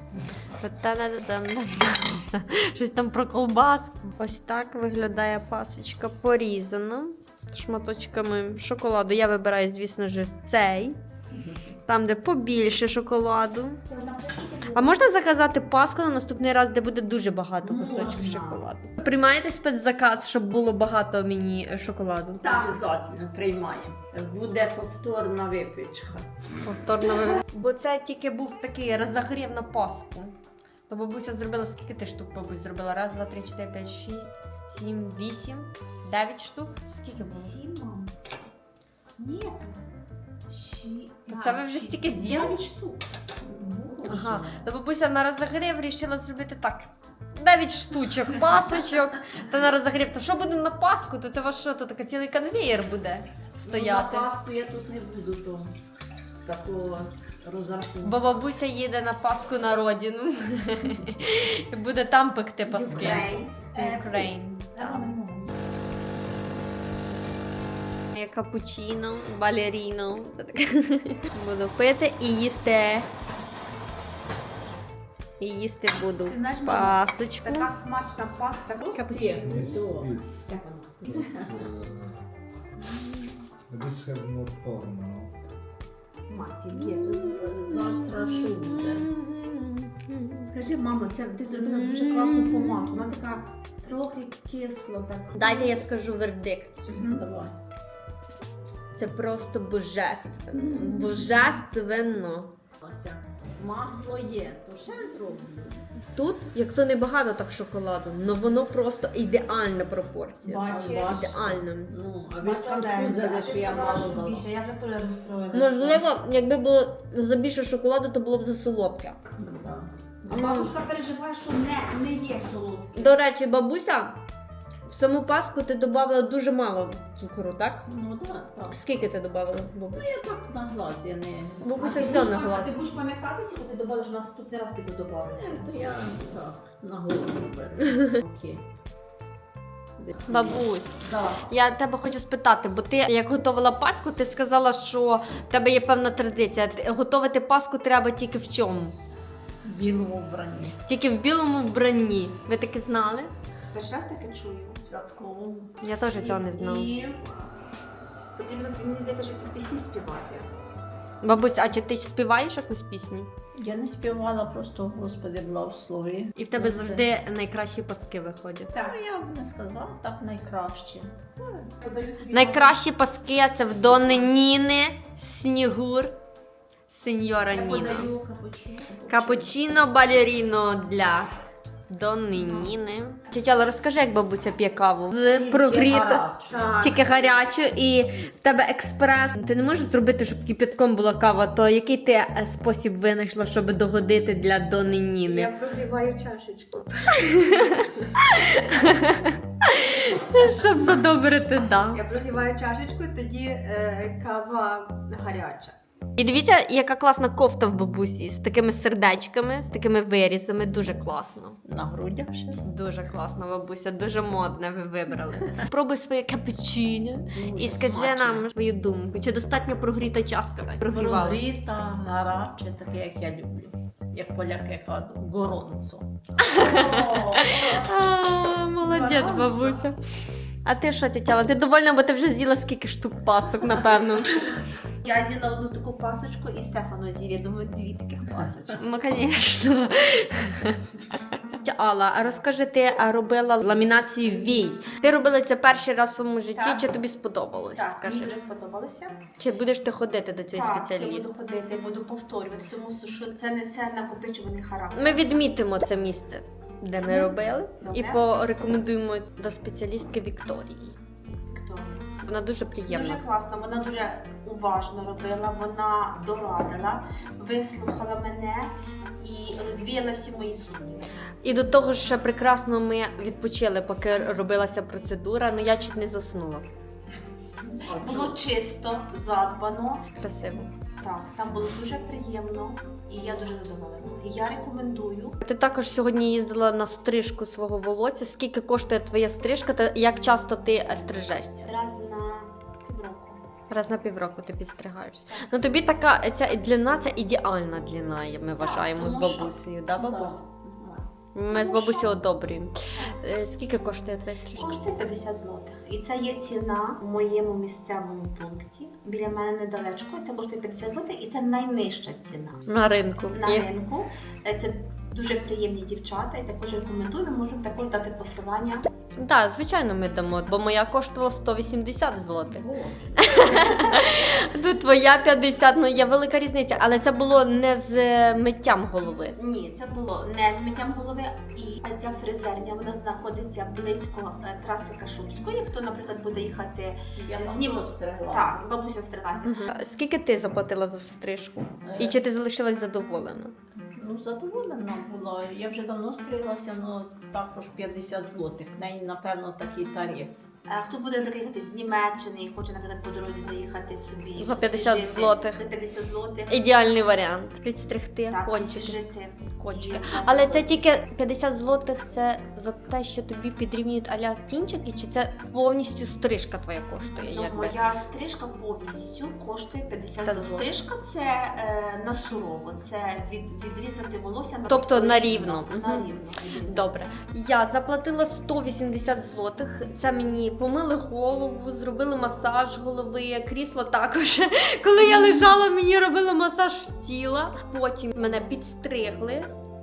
Щось там про колбаски. Ось так виглядає пасочка порізана шматочками шоколаду. Я вибираю, звісно ж, цей. Там, де побільше шоколаду. А можна заказати паску на наступний раз, де буде дуже багато кусочків Можна. шоколаду? Приймаєте спецзаказ, щоб було багато мені е, шоколаду? Обязательно приймаємо. Буде повторна випічка. Повторно ви- Бо це тільки був такий розогрів на паску. То бабуся зробила скільки ти штук бабусь зробила? Раз, два, три, чотири, п'ять, шість, сім, вісім, дев'ять штук. Скільки було? Всі, мам? Ні. Щі... То це ви вже стільки з'їли? Дев'ять штук. Боже. Ага, то бабуся на розогрів вирішила зробити так. 9 штучок пасочок та на розогрів. То що буде на паску, то це ваш що, то такий цілий конвеєр буде стояти. Ну, на Пасху я тут не буду, то такого розрахунку. Бо бабуся їде на Пасху на родину. І буде там пекти паски. Ukraine. Ukraine. Ну, Я капучино, балеріно. Буду пити і їсти. І їсти буду знаєш, пасочку. Така смачна паста. Капучино. This, uh, but this have more form, no? Мафін, є. Завтра що буде? Скажи, мамо, це ти зробила дуже класну помадку. Вона така трохи кисло, так. Дайте я скажу вердикт. Давай. Це просто божественно. Божественно. Ася, Масло є, то ще зроблю. Тут, як то небагато так шоколаду, але воно просто ідеальна пропорція. Бачиш? Ідеальна. Ну, а ви Маска сконфузили, що я мало дала. більше, я вже теж розстроїлася. Можливо, якби було забільше шоколаду, то було б засолодке. Да. А бабушка переживає, що не, не є солодке. До речі, бабуся, в саму паску ти додавала дуже мало цукру, так? Ну так, так. Скільки ти додавала, бабуся? Я так на глаз, я не. Бабуся все на глаз. Ти будеш пам'ятатися, коли ти додавала, що наступний раз ти будеш додавати. Е, То я так, на голову беру. Окей. Бабусь, Так. я тебе хочу спитати, бо ти як готувала паску, ти сказала, що в тебе є певна традиція. Готувати паску треба тільки в чому? В білому вбранні. Тільки в білому вбранні. Ви таки знали? Перший раз таке чую. Святковому. Я теж цього не знала. І потрібно, мені здається, що ти пісні співати. Бабусь, а чи ти співаєш якусь пісню? Я не співала, просто Господи благослови. І в тебе це- завжди найкращі паски виходять. Так. Ну, я б не сказала, так найкраще. Найкращі паски це в Дони Ніни, Снігур, Сеньора Я Ніна. подаю капучино. Капучино балеріно для Дони Ніни. Тетяла, розкажи, як бабуся п'є каву. З прогріто. Тільки гарячу, і в тебе експрес. Ти не можеш зробити, щоб кипятком була кава, то який ти е, спосіб винайшла, щоб догодити для Дони Я прогріваю чашечку. Щоб задобрити, да. Я прогріваю чашечку, тоді е, кава гаряча. І дивіться, яка класна кофта в бабусі з такими сердечками, з такими вирізами. Дуже класно. На грудях ще. Дуже класно, бабуся, дуже модне ви вибрали. Пробуй своє капучино і скажи нам свою думку. Чи достатньо прогріта чашка? Прогрівала? Прогріта, гаряче, таке, як я люблю. Як поляки кажуть, горонцо. Молодець, бабуся. А ти що, тетяла? Ти довольна, бо ти вже з'їла скільки штук пасок, напевно. Я з'їла одну таку пасочку і Стефану з'їв. Я думаю, дві таких пасочки. Ну, звісно. Алла, розкажи, ти робила ламінацію вій. Ти робила це перший раз в своєму житті, Так. чи тобі сподобалось? Так, Скажи. мені дуже сподобалося. Чи будеш ти ходити до цієї Так, я буду ходити, буду повторювати, тому що це не це накопичуваний характер. Ми відмітимо це місце, де ми робили, і порекомендуємо до спеціалістки Вікторії. Вікторія. Вона дуже приємна. Дуже класно, вона дуже уважно робила, вона дорадила, вислухала мене і розвіяла всі мої сумніви. І до того ж, ще прекрасно ми відпочили, поки робилася процедура. Ну я чуть не заснула. Було чисто, задбано. Красиво. Так, там було дуже приємно і я дуже задоволена. І я рекомендую. Ти також сьогодні їздила на стрижку свого волосся. Скільки коштує твоя стрижка та як часто ти стрижешся? Раз. Раз на півроку ти підстригаєшся. Ну тобі така ця длина, це ідеальна длина, ми вважаємо з бабусею. Да, бабусь? Да. Ми з бабусею одобрюємо. Е, Скільки коштує твоя стрижка? Коштує 50 злотих. І це є ціна в моєму місцевому пункті. Біля мене недалечко. Це коштує 50 злотих, і це найнижча ціна На ринку. на ринку. Е, Це дуже приємні дівчата, і також рекомендую. Ми можемо також дати посилання. Да, звичайно, ми дамо, бо моя коштувала 180 злотих. Тут твоя 50, ну є велика різниця, але це було не з е, миттям голови. Ні, це було не з миттям голови. І ця фрезерня вона знаходиться близько е, траси Кашубської. Хто, наприклад, буде їхати Я там Зніму. розстриглася. так, бабуся стрилася. Скільки ти заплатила за стрижку? І чи ти залишилась задоволена? Ну, задоволена була. Я вже давно стрілася, але також 50 злотих. В неї, напевно, такий тариф. Е, Хто буде наприклад, їхати з Німеччини і хоче, наприклад, по дорозі заїхати собі За 50 освіжити- злотих. За 50 злотих. Ідеальний варіант. Підстригти Так, кончики. освіжити. Кончики. І Але це тільки 50 злотих це за те, що тобі підрівнюють аля кінчики, чи це повністю стрижка твоя коштує? Ну, якби? моя стрижка повністю коштує 50 злотих. Стрижка це е, на сурово, це від, відрізати волосся на Тобто на рівно. рівно. На рівно. Добре, я заплатила 180 злотих. Це мені помили голову, зробили масаж голови, крісло також. Коли я лежала, мені робили масаж тіла. Потім мене підстригли.